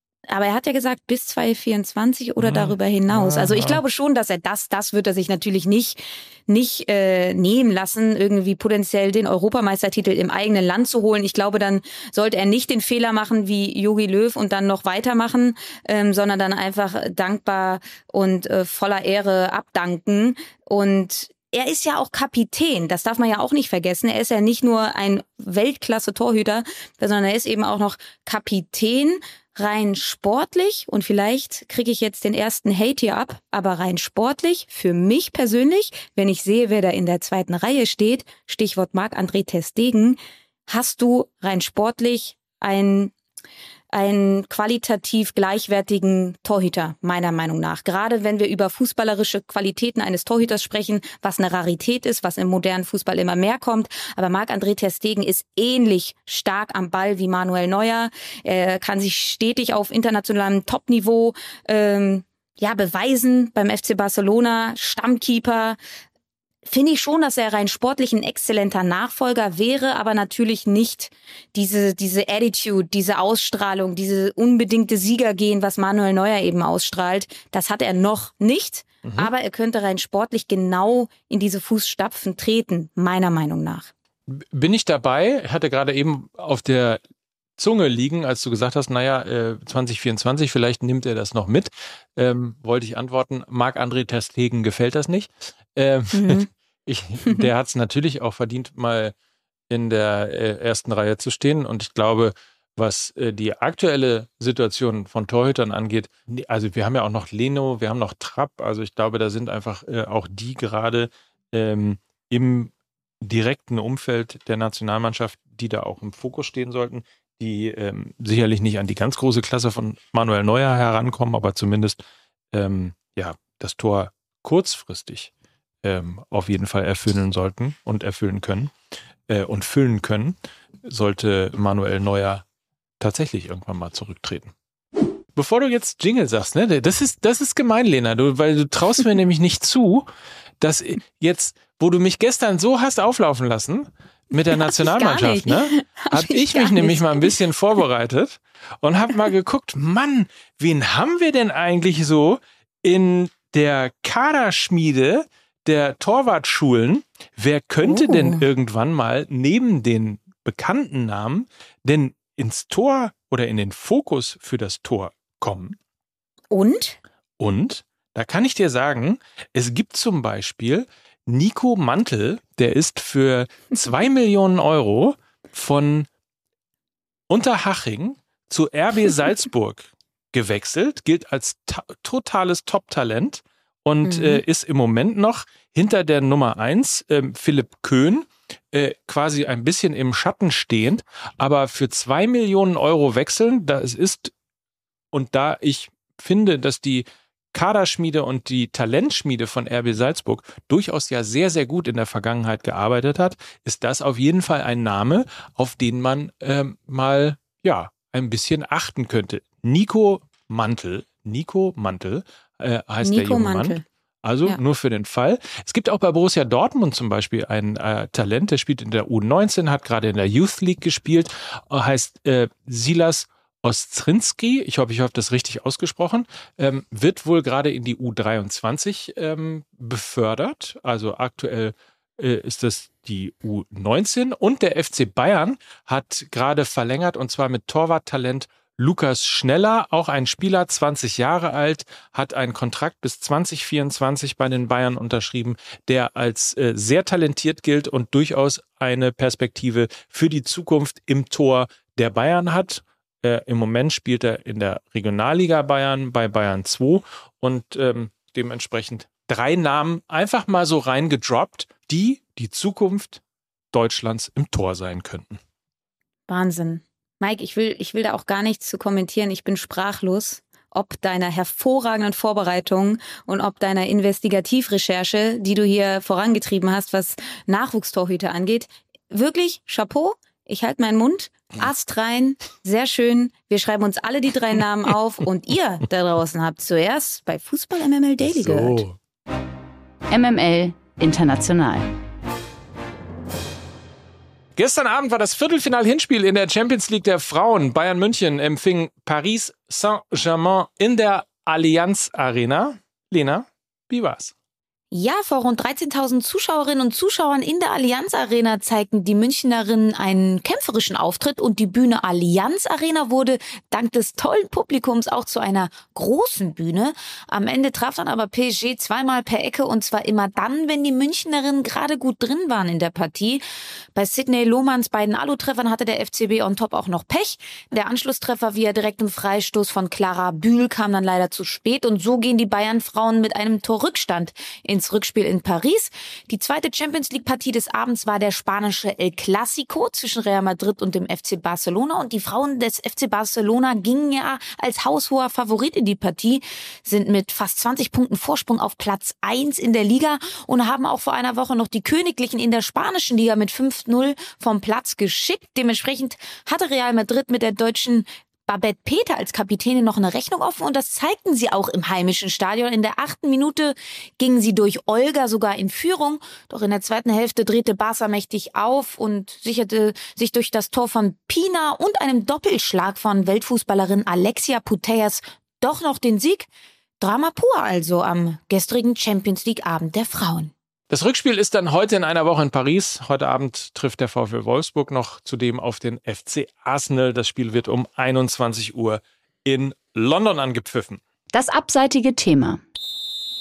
Aber er hat ja gesagt, bis 2024 oder mhm. darüber hinaus. Also ich glaube schon, dass er das, das wird er sich natürlich nicht, nicht äh, nehmen lassen, irgendwie potenziell den Europameistertitel im eigenen Land zu holen. Ich glaube, dann sollte er nicht den Fehler machen wie Yogi Löw und dann noch weitermachen, ähm, sondern dann einfach dankbar und äh, voller Ehre abdanken. Und er ist ja auch Kapitän, das darf man ja auch nicht vergessen. Er ist ja nicht nur ein Weltklasse-Torhüter, sondern er ist eben auch noch Kapitän rein sportlich, und vielleicht kriege ich jetzt den ersten Hate hier ab, aber rein sportlich, für mich persönlich, wenn ich sehe, wer da in der zweiten Reihe steht, Stichwort Marc-André Testegen, hast du rein sportlich ein einen qualitativ gleichwertigen Torhüter, meiner Meinung nach. Gerade wenn wir über fußballerische Qualitäten eines Torhüters sprechen, was eine Rarität ist, was im modernen Fußball immer mehr kommt. Aber Marc-André Ter Stegen ist ähnlich stark am Ball wie Manuel Neuer. Er kann sich stetig auf internationalem Topniveau ähm, ja, beweisen beim FC Barcelona, Stammkeeper, finde ich schon, dass er rein sportlich ein exzellenter Nachfolger wäre, aber natürlich nicht diese, diese Attitude, diese Ausstrahlung, diese unbedingte Siegergehen, was Manuel Neuer eben ausstrahlt. Das hat er noch nicht, mhm. aber er könnte rein sportlich genau in diese Fußstapfen treten, meiner Meinung nach. Bin ich dabei? Hatte gerade eben auf der Zunge liegen, als du gesagt hast, naja, äh, 2024, vielleicht nimmt er das noch mit. Ähm, wollte ich antworten, Marc-André Terstegen gefällt das nicht. Ähm, mhm. ich, der hat es natürlich auch verdient, mal in der äh, ersten Reihe zu stehen. Und ich glaube, was äh, die aktuelle Situation von Torhütern angeht, also wir haben ja auch noch Leno, wir haben noch Trapp. Also ich glaube, da sind einfach äh, auch die gerade ähm, im direkten Umfeld der Nationalmannschaft, die da auch im Fokus stehen sollten die ähm, sicherlich nicht an die ganz große Klasse von Manuel Neuer herankommen, aber zumindest ähm, ja das Tor kurzfristig ähm, auf jeden Fall erfüllen sollten und erfüllen können äh, und füllen können, sollte Manuel Neuer tatsächlich irgendwann mal zurücktreten. Bevor du jetzt Jingle sagst, ne, das ist, das ist gemein, Lena, du, weil du traust mir nämlich nicht zu, dass jetzt, wo du mich gestern so hast auflaufen lassen, mit der Nationalmannschaft, ne? Habe ich, ich mich nämlich mal ein bisschen vorbereitet und habe mal geguckt, Mann, wen haben wir denn eigentlich so in der Kaderschmiede der Torwartschulen? Wer könnte oh. denn irgendwann mal neben den bekannten Namen denn ins Tor oder in den Fokus für das Tor kommen? Und? Und da kann ich dir sagen, es gibt zum Beispiel Nico Mantel, der ist für zwei Millionen Euro von Unterhaching zu RB Salzburg gewechselt, gilt als totales Top-Talent und mhm. äh, ist im Moment noch hinter der Nummer eins äh, Philipp Köhn, äh, quasi ein bisschen im Schatten stehend, aber für zwei Millionen Euro wechseln, das ist, und da ich finde, dass die Kaderschmiede und die Talentschmiede von RB Salzburg durchaus ja sehr, sehr gut in der Vergangenheit gearbeitet hat, ist das auf jeden Fall ein Name, auf den man ähm, mal, ja, ein bisschen achten könnte. Nico Mantel, Nico Mantel äh, heißt Nico der junge Mantel. Mann. Also ja. nur für den Fall. Es gibt auch bei Borussia Dortmund zum Beispiel ein äh, Talent, der spielt in der U19, hat gerade in der Youth League gespielt, heißt äh, Silas Ostrinski, ich hoffe, ich habe das richtig ausgesprochen, ähm, wird wohl gerade in die U23 ähm, befördert. Also aktuell äh, ist das die U19 und der FC Bayern hat gerade verlängert und zwar mit Torwarttalent Lukas Schneller, auch ein Spieler, 20 Jahre alt, hat einen Kontrakt bis 2024 bei den Bayern unterschrieben, der als äh, sehr talentiert gilt und durchaus eine Perspektive für die Zukunft im Tor der Bayern hat. Äh, Im Moment spielt er in der Regionalliga Bayern bei Bayern 2 und ähm, dementsprechend drei Namen einfach mal so reingedroppt, die die Zukunft Deutschlands im Tor sein könnten. Wahnsinn. Mike, ich will, ich will da auch gar nichts zu kommentieren. Ich bin sprachlos ob deiner hervorragenden Vorbereitung und ob deiner Investigativrecherche, die du hier vorangetrieben hast, was Nachwuchstorhüter angeht. Wirklich, Chapeau. Ich halte meinen Mund Ast rein, sehr schön. Wir schreiben uns alle die drei Namen auf und ihr da draußen habt zuerst bei Fußball MML Daily so. gehört. MML International. Gestern Abend war das Viertelfinal-Hinspiel in der Champions League der Frauen. Bayern München empfing Paris Saint-Germain in der Allianz Arena. Lena, wie war's? Ja, vor rund 13.000 Zuschauerinnen und Zuschauern in der Allianz Arena zeigten die Münchnerinnen einen kämpferischen Auftritt und die Bühne Allianz Arena wurde dank des tollen Publikums auch zu einer großen Bühne. Am Ende traf dann aber PSG zweimal per Ecke und zwar immer dann, wenn die Münchnerinnen gerade gut drin waren in der Partie. Bei Sidney Lohmanns beiden Alu-Treffern hatte der FCB on top auch noch Pech. Der Anschlusstreffer via direktem Freistoß von Clara Bühl kam dann leider zu spät und so gehen die Bayern-Frauen mit einem Torrückstand ins ins Rückspiel in Paris. Die zweite Champions League Partie des Abends war der spanische El Clasico zwischen Real Madrid und dem FC Barcelona und die Frauen des FC Barcelona gingen ja als haushoher Favorit in die Partie, sind mit fast 20 Punkten Vorsprung auf Platz 1 in der Liga und haben auch vor einer Woche noch die Königlichen in der spanischen Liga mit 5-0 vom Platz geschickt. Dementsprechend hatte Real Madrid mit der deutschen Babette Peter als Kapitänin noch eine Rechnung offen und das zeigten sie auch im heimischen Stadion. In der achten Minute gingen sie durch Olga sogar in Führung, doch in der zweiten Hälfte drehte Barca mächtig auf und sicherte sich durch das Tor von Pina und einem Doppelschlag von Weltfußballerin Alexia Putellas doch noch den Sieg. Drama pur also am gestrigen Champions League Abend der Frauen. Das Rückspiel ist dann heute in einer Woche in Paris. Heute Abend trifft der VfL Wolfsburg noch zudem auf den FC Arsenal. Das Spiel wird um 21 Uhr in London angepfiffen. Das abseitige Thema.